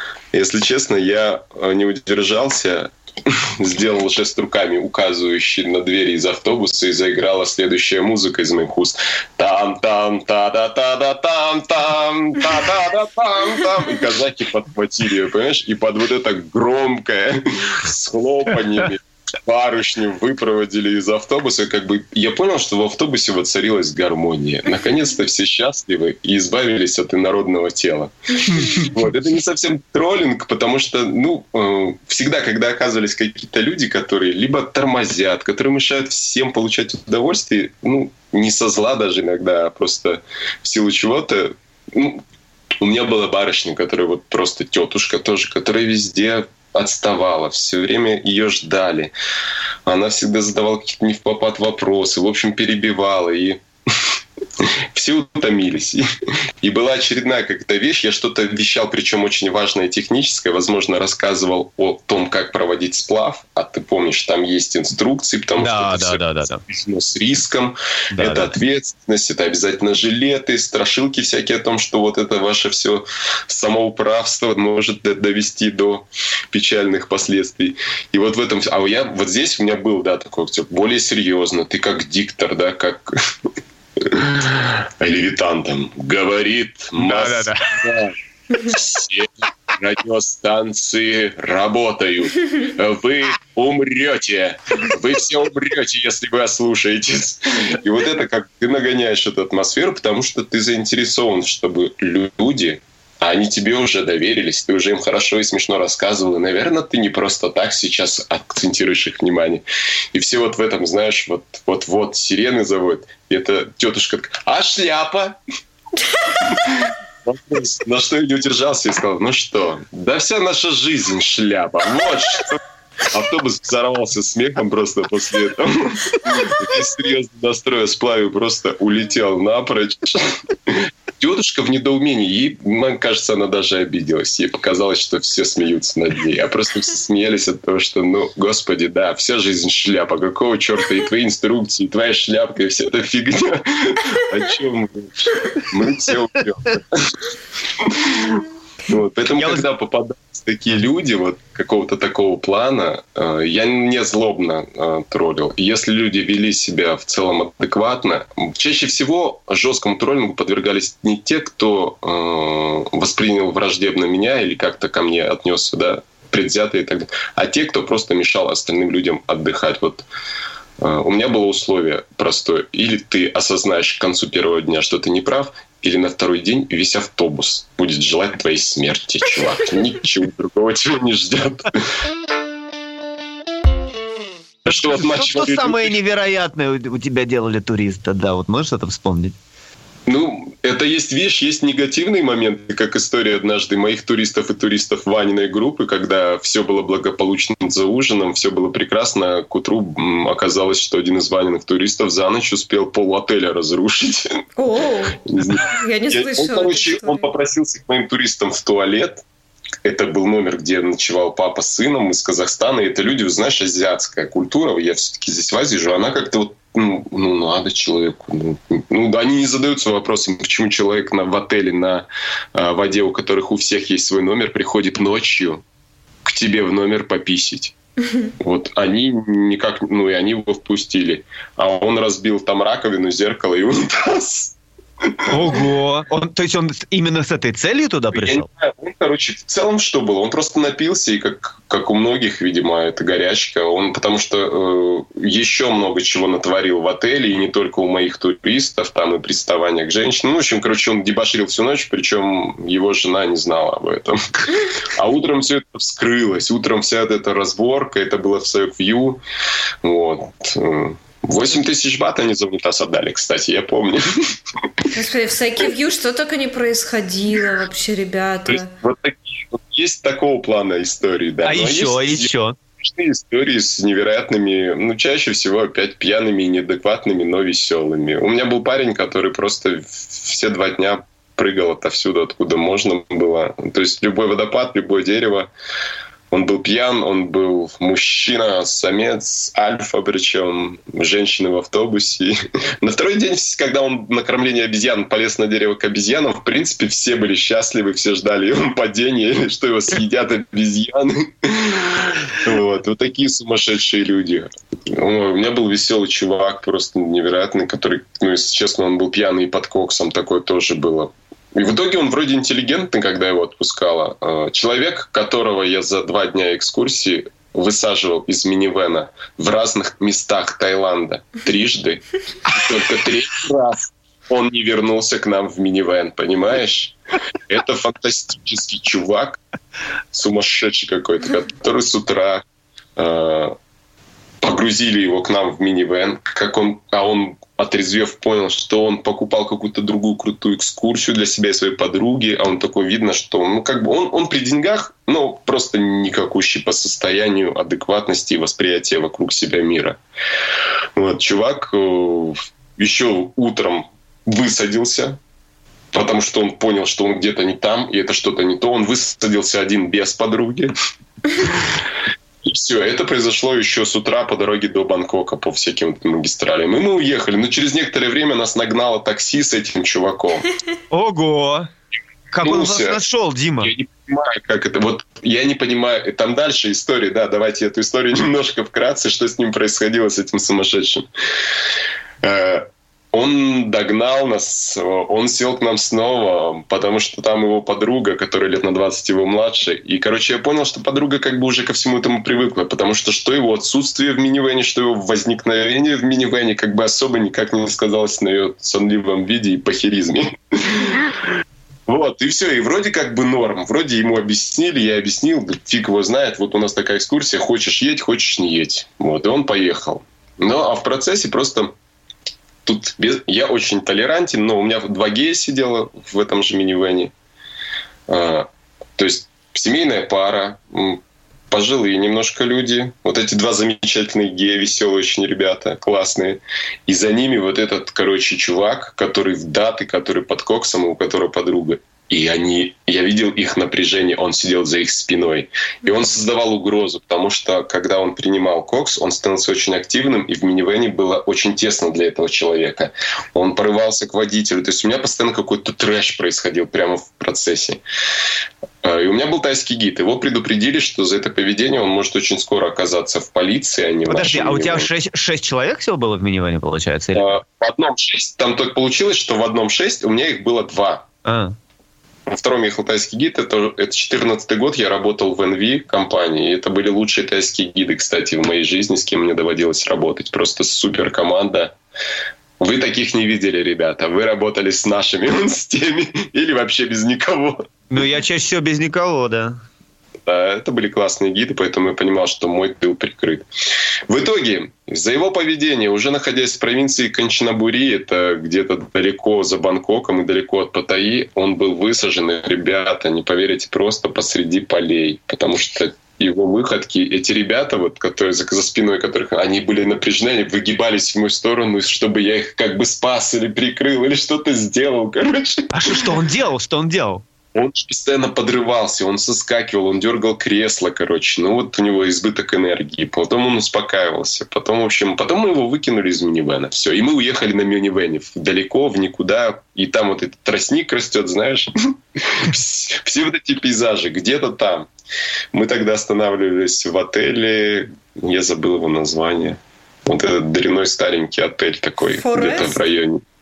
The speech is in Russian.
если честно, я не удержался сделал жест руками, указывающий на двери из автобуса, и заиграла следующая музыка из моих уст. Там, там, та да та да там, там, та да да там, там. И казаки подхватили ее, понимаешь? И под вот это громкое с хлопаньями барышню выпроводили из автобуса, как бы я понял, что в автобусе воцарилась гармония. Наконец-то все счастливы и избавились от инородного тела. Вот. Это не совсем троллинг, потому что, ну, э, всегда, когда оказывались какие-то люди, которые либо тормозят, которые мешают всем получать удовольствие, ну, не со зла даже иногда, а просто в силу чего-то, ну, у меня была барышня, которая вот просто тетушка тоже, которая везде отставала, все время ее ждали. Она всегда задавала какие-то не в попад вопросы, в общем, перебивала. И все утомились. И была очередная какая-то вещь, я что-то вещал, причем очень важное техническое, возможно, рассказывал о том, как проводить сплав, а ты помнишь, там есть инструкции, потому да, что да, это да, все да, с риском, да, это да. ответственность, это обязательно жилеты, страшилки всякие о том, что вот это ваше все самоуправство может довести до печальных последствий. И вот в этом... А я вот здесь у меня был, да, такой более серьезно. Ты как диктор, да, как Левитантом говорит Москва. Да, да, да. Все радиостанции работают. Вы умрете. Вы все умрете, если вы ослушаетесь. И вот это как ты нагоняешь эту атмосферу, потому что ты заинтересован, чтобы люди а они тебе уже доверились, ты уже им хорошо и смешно рассказывал, и, наверное, ты не просто так сейчас акцентируешь их внимание. И все вот в этом, знаешь, вот вот, вот сирены заводят, и эта тетушка а шляпа? На что я не удержался и сказал, ну что, да вся наша жизнь шляпа, вот что Автобус взорвался смехом просто после этого. Весь серьезный настрой сплавил просто улетел напрочь. Тетушка в недоумении. Ей, мне кажется, она даже обиделась. Ей показалось, что все смеются над ней. А просто все смеялись от того, что, ну, господи, да, вся жизнь шляпа. Какого черта и твои инструкции, и твоя шляпка, и вся эта фигня. О чем мы? Мы все умрем. Вот, поэтому, я когда вот... такие люди вот какого-то такого плана, э, я не злобно э, троллил. Если люди вели себя в целом адекватно, чаще всего жесткому троллингу подвергались не те, кто э, воспринял враждебно меня или как-то ко мне отнесся, да, предвзятые и так далее, а те, кто просто мешал остальным людям отдыхать. Вот у меня было условие простое. Или ты осознаешь к концу первого дня, что ты не прав, или на второй день весь автобус будет желать твоей смерти, чувак. Ничего другого тебя не ждет. Что, что, что самое невероятное у тебя делали туристы? Да, вот можешь это вспомнить? Ну, это есть вещь, есть негативные моменты, как история однажды моих туристов и туристов Ваниной группы, когда все было благополучно за ужином, все было прекрасно. К утру оказалось, что один из Ваниных туристов за ночь успел пол отеля разрушить. О, я не слышала. Он, короче, он попросился к моим туристам в туалет, это был номер, где ночевал папа с сыном из Казахстана. И это люди, знаешь, азиатская культура. Я все-таки здесь в Азии живу. Она как-то вот ну, ну надо человеку. Ну, ну, они не задаются вопросом, почему человек на, в отеле на э, воде, у которых у всех есть свой номер, приходит ночью к тебе в номер пописить. Вот они никак, ну и они его впустили. А он разбил там раковину, зеркало и унитаз. Ого! Он, то есть он именно с этой целью туда пришел? Я он, короче, в целом что было? Он просто напился, и как, как у многих, видимо, это горячка. Он, потому что э, еще много чего натворил в отеле, и не только у моих туристов, там и приставания к женщинам. Ну, в общем, короче, он дебоширил всю ночь, причем его жена не знала об этом. А утром все это вскрылось. Утром вся эта разборка, это было в View. Вот. 8 тысяч бат они за унитаз отдали, кстати, я помню. Господи, в Сайкивью что только не происходило вообще, ребята. То есть, вот такие, вот есть такого плана истории, да. А Но еще, есть, еще? истории с невероятными, ну, чаще всего опять пьяными и неадекватными, но веселыми. У меня был парень, который просто все два дня прыгал отовсюду, откуда можно было. То есть любой водопад, любое дерево, он был пьян, он был мужчина, самец, альфа, причем женщины в автобусе. На второй день, когда он на кормление обезьян полез на дерево к обезьянам, в принципе, все были счастливы, все ждали его падения, что его съедят обезьяны. Вот, вот такие сумасшедшие люди. У меня был веселый чувак, просто невероятный, который, ну, если честно, он был пьяный под коксом, такое тоже было. И в итоге он вроде интеллигентный, когда его отпускала. А, человек, которого я за два дня экскурсии высаживал из минивэна в разных местах Таиланда трижды. И только третий раз он не вернулся к нам в минивэн, понимаешь? Это фантастический чувак, сумасшедший какой-то, который с утра э, погрузили его к нам в минивэн, как он, а он отрезвев, понял, что он покупал какую-то другую крутую экскурсию для себя и своей подруги, а он такой видно, что ну, как бы он, он при деньгах, но просто никакущий по состоянию адекватности и восприятия вокруг себя мира. Вот, чувак э, еще утром высадился, потому что он понял, что он где-то не там, и это что-то не то. Он высадился один без подруги. И все, это произошло еще с утра по дороге до Бангкока по всяким магистралям. И мы уехали. Но через некоторое время нас нагнало такси с этим чуваком. Ого! Как он вас нашел, Дима? Я не понимаю, как это. Вот я не понимаю. Там дальше история, да, давайте эту историю немножко вкратце, что с ним происходило, с этим сумасшедшим. Он догнал нас, он сел к нам снова, потому что там его подруга, которая лет на 20 его младше. И, короче, я понял, что подруга как бы уже ко всему этому привыкла, потому что что его отсутствие в минивэне, что его возникновение в минивэне как бы особо никак не сказалось на ее сонливом виде и похеризме. Вот, и все, и вроде как бы норм. Вроде ему объяснили, я объяснил, фиг его знает, вот у нас такая экскурсия, хочешь едь, хочешь не едь. Вот, и он поехал. Ну, а в процессе просто тут без... я очень толерантен, но у меня два гея сидело в этом же минивэне. А, то есть семейная пара, пожилые немножко люди, вот эти два замечательные гея, веселые очень ребята, классные. И за ними вот этот, короче, чувак, который в даты, который под коксом, у которого подруга. И они, я видел их напряжение, он сидел за их спиной. И он создавал угрозу, потому что когда он принимал кокс, он становился очень активным, и в минивене было очень тесно для этого человека. Он порывался к водителю. То есть у меня постоянно какой-то трэш происходил прямо в процессе. А, и у меня был тайский гид. Его предупредили, что за это поведение он может очень скоро оказаться в полиции, а не Подожди, в а у тебя шесть, шесть человек всего было в минивене, получается? Или? А, в одном шесть. Там так получилось, что в одном шесть, у меня их было два. А. Во втором ехал тайский гид. Это, это 14 год. Я работал в NV компании. Это были лучшие тайские гиды, кстати, в моей жизни, с кем мне доводилось работать. Просто супер команда. Вы таких не видели, ребята. Вы работали с нашими, с теми, или вообще без никого. Ну, я чаще всего без никого, да. Это были классные гиды, поэтому я понимал, что мой тыл прикрыт. В итоге, за его поведение, уже находясь в провинции Канчанабури, это где-то далеко за Бангкоком и далеко от Паттайи, он был высажен, и ребята, не поверите, просто посреди полей, потому что его выходки, эти ребята, вот, которые за, за спиной которых они были напряжены, они выгибались в мою сторону, чтобы я их как бы спас или прикрыл, или что-то сделал, короче. А что, что он делал? Что он делал? Он постоянно подрывался, он соскакивал, он дергал кресло, короче. Ну вот у него избыток энергии. Потом он успокаивался. Потом, в общем, потом мы его выкинули из минивэна. Все. И мы уехали на минивэне далеко, в никуда. И там вот этот тростник растет, знаешь. Все вот эти пейзажи где-то там. Мы тогда останавливались в отеле. Я забыл его название. Вот этот дряной старенький отель такой где-то в районе.